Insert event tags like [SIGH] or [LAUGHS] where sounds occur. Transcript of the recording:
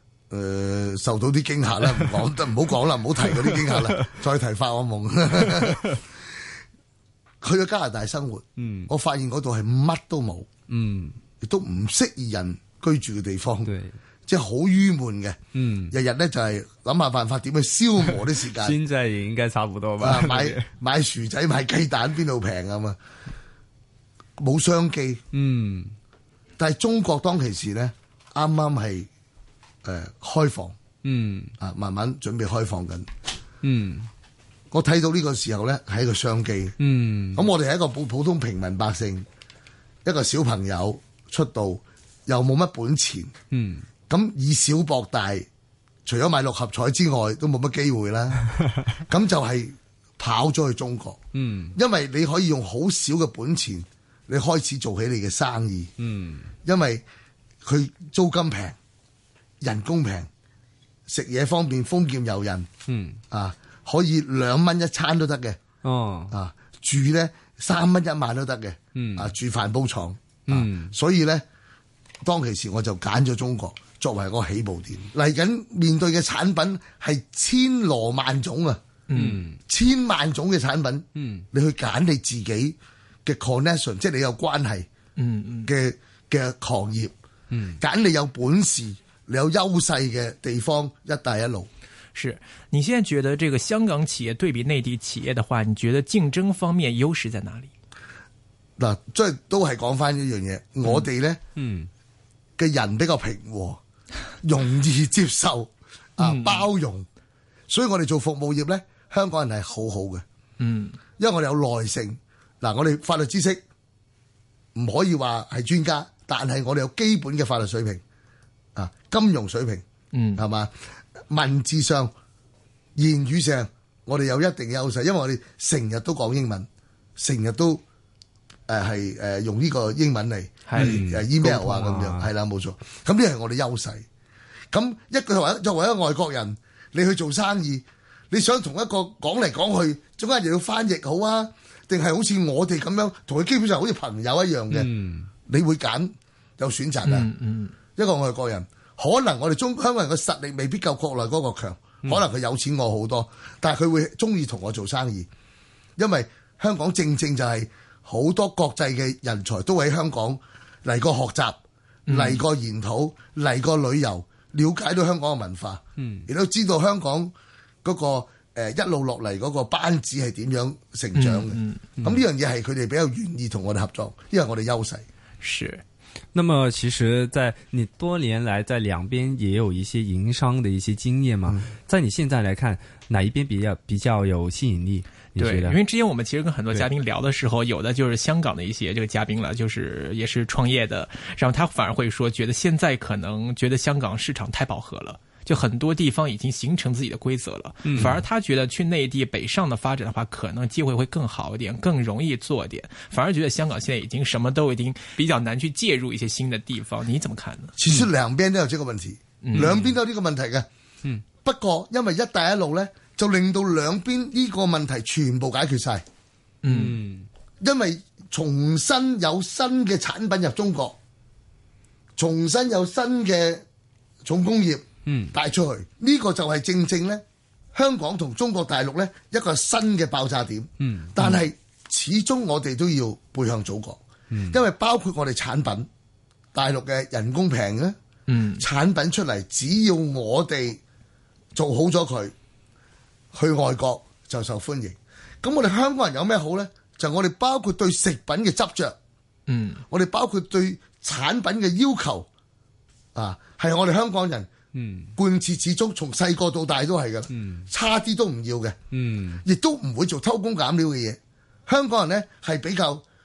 受到啲驚嚇啦，唔講得，唔好講啦，唔好提嗰啲驚 [LAUGHS] 嚇啦，再提發惡夢。 [LAUGHS] 去咗加拿大生活，嗯我發現嗰度係乜都冇，嗯，亦都唔適宜人居住嘅地方，对，即係好鬱悶嘅。嗯，日日咧就係諗下辦法點去消磨啲 [LAUGHS] 時間。现在也应该差不多吧啊，？買買薯仔、買雞蛋邊度平啊嘛，冇商機。嗯但係中國當其時咧，啱啱係誒開放嗯啊，慢慢準備開放緊。嗯我睇到呢個時候咧，係一個商機。嗯咁我哋係一個普普通平民百姓，一個小朋友出道，又冇乜本錢，嗯，咁以小博大，除咗買六合彩之外，都冇乜機 [LAUGHS] 會啦。咁就係跑咗去中國，嗯因為你可以用好少嘅本錢，你開始做起你嘅生意。嗯因為佢租金平，人工平，食嘢方便，豐儉由人嗯，啊，可以兩蚊一餐都得嘅哦，啊，住咧三蚊一晚都得嘅，嗯啊住飯煲床，啊嗯所以咧當其時我就揀咗中國作為我起步點，嚟緊面對嘅產品係千羅萬種啊，嗯千萬種嘅產品，嗯你去揀你自己嘅 connection，即係你有關係。嗯嗯嘅嘅行業，嗯，揀你有本事、你有優勢嘅地方，一帶一路。是你现在觉得这个香港企业对比内地企业的话，你觉得竞争方面优势在哪里？嗱，即係都係講翻一樣嘢，我哋咧嗯嘅人比較平和， [LAUGHS] 容易接受啊，包容，所以我哋做服務業咧，香港人係好好嘅，嗯因為我哋有耐性。嗱，我哋法律知識唔可以話係專家，但係我哋有基本嘅法律水平啊，金融水平。嗯係嘛？文字上、言語上，我哋有一定優勢，因為我哋成日都講英文，成日都誒係誒用呢個英文嚟係誒 email 啊溝咁通樣，啊係啦冇錯。咁呢係我哋優勢。咁一個作為作為一個外國人，你去做生意，你想同一個講嚟講去，中間又要翻譯好啊，定係好似我哋咁樣同佢基本上好似朋友一樣嘅，嗯你會揀有選擇㗎。嗯嗯一個外國人可能我哋中香港人嘅實力未必夠國內嗰個強，可能佢有錢我好多，但係佢會中意同我做生意，因為香港正正就係好多國際嘅人才都喺香港嚟過學習，嚟過研討，嚟過旅遊，了解到香港嘅文化，亦都知道香港嗰、個、呃、一路落嚟嗰個班子係點樣成長嗯嘅。咁呢樣嘢係佢哋比較願意同我哋合作，因為我哋優勢。是，那么其实，在你多年来在两边也有一些营商的一些经验嘛，在你现在来看，哪一边比较比较有吸引力？你对，觉因得？为之前我们其实跟很多嘉宾聊的时候，有的就是香港的一些这个嘉宾了，就是也是创业的，然后他反而会说，觉得现在可能觉得香港市场太饱和了。就很多地方已经形成自己的规则了，反而他觉得去内地北上的发展的话，可能机会会更好一点，更容易做一点。反而觉得香港现在已经什么都已经比较难去介入一些新的地方，你怎么看呢？其實兩邊都有呢個問題，兩邊都有呢個問題嘅。嗯，不過因為一帶一路呢，就令到兩邊呢個問題全部解決晒，嗯因為重新有新嘅產品入中國，重新有新嘅重工業嗯帶出去，呢、個就係正正呢香港同中國大陸呢一個新嘅爆炸點。嗯嗯但係始終我哋都要背向祖國，因為包括我哋產品，大陸嘅人工平咧，嗯產品出嚟只要我哋做好咗佢，去外國就受歡迎。咁我哋香港人有咩好呢？就我哋包括對食品嘅執着，嗯我哋包括對產品嘅要求，啊，係我哋香港人嗯貫徹始終，從細個到大都係噶啦，差啲都唔要嘅。嗯亦都唔會做偷工減料嘅嘢。香港人呢係比較，